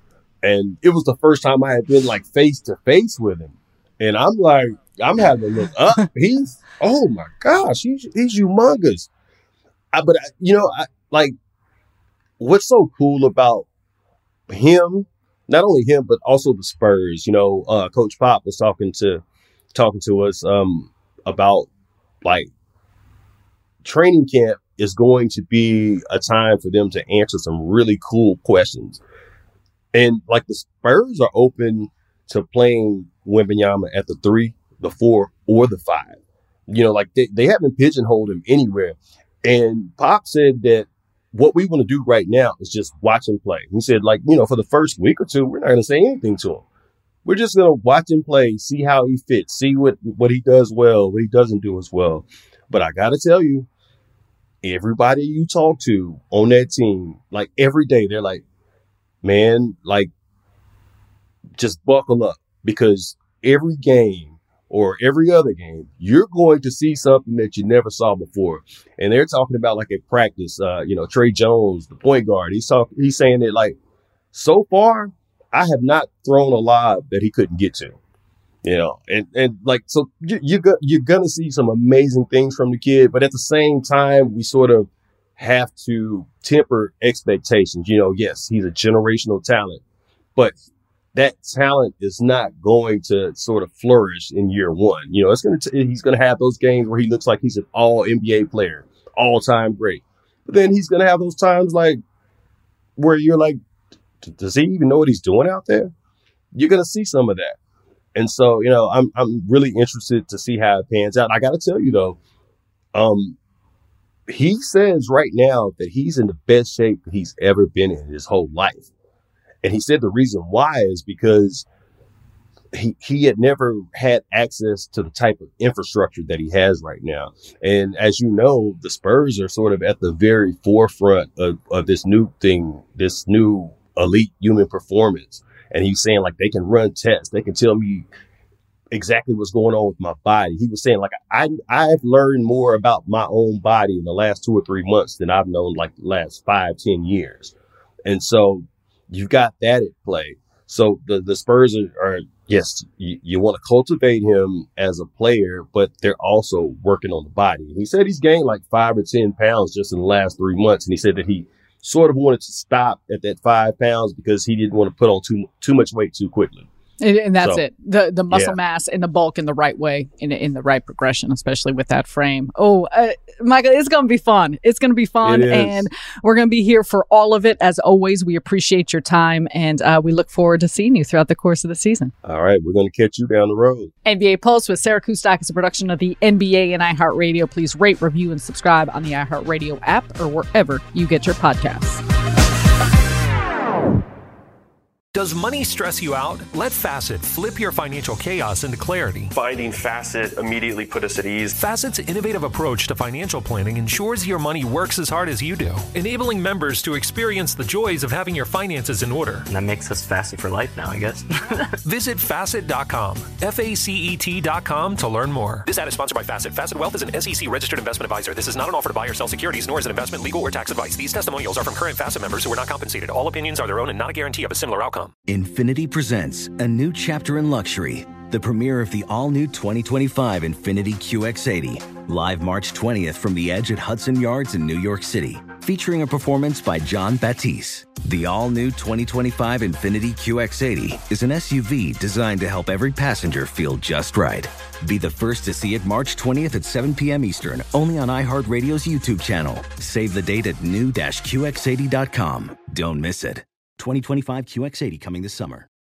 And it was the first time I had been like face to face with him. And I'm like, I'm having to look up. He's oh my gosh, he's he's humongous. I, but I, you know, I, like what's so cool about him, not only him, but also the Spurs. You know, uh, Coach Pop was talking to talking to us um, about like training camp is going to be a time for them to answer some really cool questions. And like the Spurs are open to playing Wembanyama at the three, the four, or the five. You know, like they, they haven't pigeonholed him anywhere. And Pop said that what we want to do right now is just watch him play. He said, like, you know, for the first week or two, we're not going to say anything to him. We're just going to watch him play, see how he fits, see what, what he does well, what he doesn't do as well. But I got to tell you, everybody you talk to on that team, like every day, they're like, man, like, just buckle up because every game or every other game, you're going to see something that you never saw before. And they're talking about like a practice, uh, you know, Tre Jones, the point guard, he's talking, he's saying that like, so far, I have not thrown a lob that he couldn't get to you know, and, and like, so you, you're, go, you're going to see some amazing things from the kid, but at the same time, we sort of have to temper expectations. You know, yes, he's a generational talent, but that talent is not going to sort of flourish in year one. You know, it's going to, he's going to have those games where he looks like he's an all NBA player, all time great. But then he's going to have those times like where you're like, does he even know what he's doing out there? You're going to see some of that. And so, you know, I'm I'm really interested to see how it pans out. I got to tell you though, um, he says right now that he's in the best shape he's ever been in his whole life, and he said the reason why is because he he had never had access to the type of infrastructure that he has right now. And as you know, the Spurs are sort of at the very forefront of, of this new thing, this new elite human performance and he's saying like they can run tests, they can tell me exactly what's going on with my body. He was saying like I I've learned more about my own body in the last two or three months than I've known like the last five, ten years. And so you've got that at play. So the, the Spurs are, are yes, you, you want to cultivate him as a player, but they're also working on the body. He said he's gained like five or 10 pounds just in the last three months. And he said that he sort of wanted to stop at that five pounds because he didn't want to put on too too much weight too quickly. And, and that's so, it. The the muscle yeah. mass and the bulk in the right way, in in the right progression, especially with that frame. Oh, uh, Michael, it's going to be fun. It's going to be fun, and we're going to be here for all of it. As always, we appreciate your time, and uh, we look forward to seeing you throughout the course of the season. All right, we're going to catch you down the road. NBA Pulse with Sarah Kustok is a production of the NBA and iHeartRadio. Please rate, review, and subscribe on the iHeartRadio app or wherever you get your podcasts. Does money stress you out? Let Facet flip your financial chaos into clarity. Finding Facet immediately put us at ease. Facet's innovative approach to financial planning ensures your money works as hard as you do, enabling members to experience the joys of having your finances in order. And that makes us Facet for life now, I guess. Visit facet.com, F A C E T.com to learn more. This ad is sponsored by Facet. Facet Wealth is an SEC registered investment advisor. This is not an offer to buy or sell securities, nor is it investment, legal, or tax advice. These testimonials are from current Facet members who are not compensated. All opinions are their own and not a guarantee of a similar outcome. Infiniti presents a new chapter in luxury, the premiere of the all new 2025 Infiniti QX80, live March 20th from the edge at Hudson Yards in New York City, featuring a performance by Jon Batiste. The all new 2025 Infiniti QX80 is an SUV designed to help every passenger feel just right. Be the first to see it March 20th at 7 p.m. Eastern, only on iHeartRadio's YouTube channel. Save the date at new-QX80.com. Don't miss it. 2025 QX80 coming this summer.